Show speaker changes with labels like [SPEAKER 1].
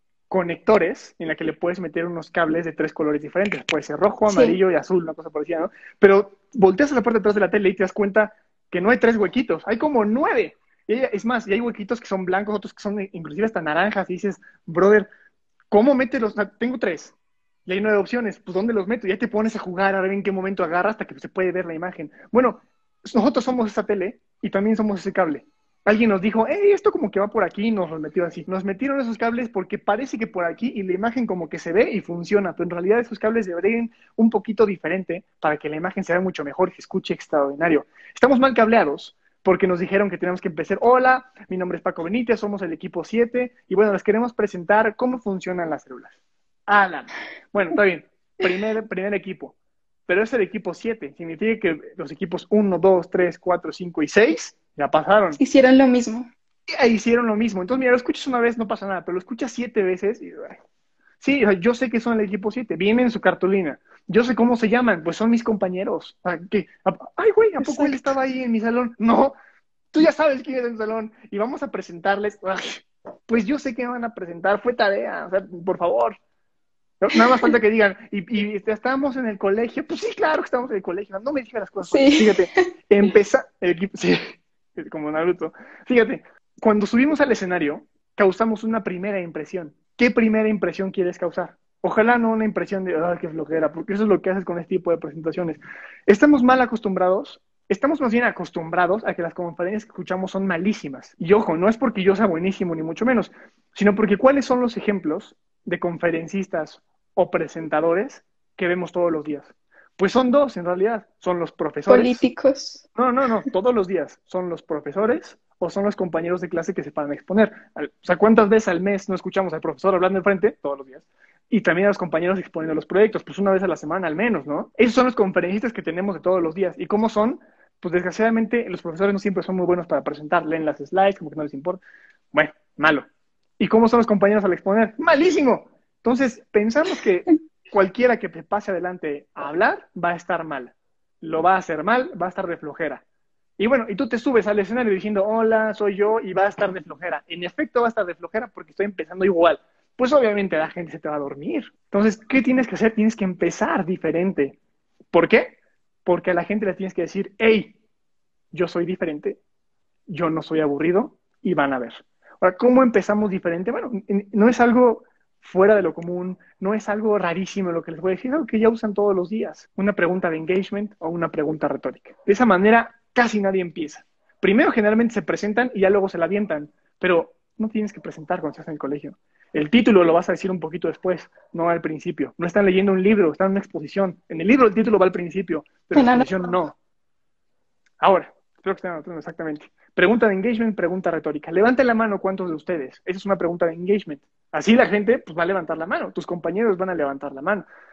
[SPEAKER 1] conectores en la que le puedes meter unos cables de tres colores diferentes. Puede ser rojo, amarillo y azul, una cosa parecida, ¿no? Pero volteas a la parte de atrás de la tele y te das cuenta que no hay tres huequitos, hay como nueve. Y es más, y hay huequitos que son blancos, otros que son inclusive hasta naranjas, y dices, brother, ¿cómo metes los? Tengo tres, y hay nueve opciones, pues ¿dónde los meto? Ya te pones a jugar a ver en qué momento agarra hasta que se puede ver la imagen. Bueno, nosotros somos esa tele y también somos ese cable. Alguien nos dijo, hey, esto como que va por aquí, y nos lo metió así. Nos metieron esos cables porque parece que por aquí y la imagen como que se ve y funciona, pero en realidad esos cables deberían un poquito diferente para que la imagen se vea mucho mejor y se escuche extraordinario. Estamos mal cableados porque nos dijeron que tenemos que empezar. Hola, mi nombre es Paco Benítez, somos el equipo 7 y bueno, les queremos presentar cómo funcionan las células. Alan. Bueno, está bien. Primer, primer equipo. Pero es el equipo 7. Significa que los equipos 1, 2, 3, 4, 5 y 6 ya pasaron.
[SPEAKER 2] Hicieron lo mismo.
[SPEAKER 1] Y hicieron lo mismo. Entonces, mira, lo escuchas una vez, no pasa nada, pero lo escuchas siete veces y... Sí, yo sé que son el equipo 7, vienen en su cartulina. Yo sé cómo se llaman, pues son mis compañeros. Ay, güey, ¿a poco él estaba ahí en mi salón? No, tú ya sabes quién es el salón y vamos a presentarles. pues yo sé que van a presentar, fue tarea, o sea, por favor. Nada más falta que digan, y, y estamos en el colegio, pues sí, claro que estamos en el colegio, no me digas las cosas. Sí. Fíjate, empezar, el equipo, sí, como Naruto. Fíjate, cuando subimos al escenario, causamos una primera impresión. ¿Qué primera impresión quieres causar? Ojalá no una impresión de, ay, qué flojera, porque eso es lo que haces con este tipo de presentaciones. Estamos mal acostumbrados, estamos más bien acostumbrados a que las conferencias que escuchamos son malísimas. Y ojo, no es porque yo sea buenísimo, ni mucho menos, sino porque ¿cuáles son los ejemplos de conferencistas o presentadores que vemos todos los días? Pues son dos, en realidad. Son los profesores.
[SPEAKER 2] Políticos.
[SPEAKER 1] No, no, no, todos los días. Son los profesores o son los compañeros de clase que se van a exponer. O sea, ¿cuántas veces al mes no escuchamos al profesor hablando frente? Todos los días. Y también a los compañeros exponiendo los proyectos, pues una vez a la semana al menos, ¿no? Esos son los conferencistas que tenemos de todos los días. ¿Y cómo son? Pues desgraciadamente los profesores no siempre son muy buenos para presentar, leen las slides, como que no les importa. Bueno, malo. ¿Y cómo son los compañeros al exponer? ¡Malísimo! Entonces, pensamos que cualquiera que pase adelante a hablar va a estar mal. Lo va a hacer mal, va a estar de flojera. Y bueno, y tú te subes al escenario diciendo, hola, soy yo, y va a estar de flojera. En efecto, va a estar de flojera porque estoy empezando igual. Pues obviamente la gente se te va a dormir. Entonces, ¿qué tienes que hacer? Tienes que empezar diferente. ¿Por qué? Porque a la gente le tienes que decir, hey, yo soy diferente, yo no soy aburrido, y van a ver. Ahora, ¿cómo empezamos diferente? Bueno, no es algo fuera de lo común, no es algo rarísimo lo que les voy a decir, es algo que ya usan todos los días. Una pregunta de engagement o una pregunta retórica. De esa manera casi nadie empieza. Primero generalmente se presentan y ya luego se la avientan, pero no tienes que presentar cuando estás en el colegio. El título lo vas a decir un poquito después, no al principio. No están leyendo un libro, están en una exposición. En el libro el título va al principio, pero en la exposición no. Ahora, espero que estén anotando exactamente. Pregunta de engagement, pregunta retórica. Levanten la mano cuántos de ustedes. Esa es una pregunta de engagement. Así la gente pues, va a levantar la mano. Tus compañeros van a levantar la mano.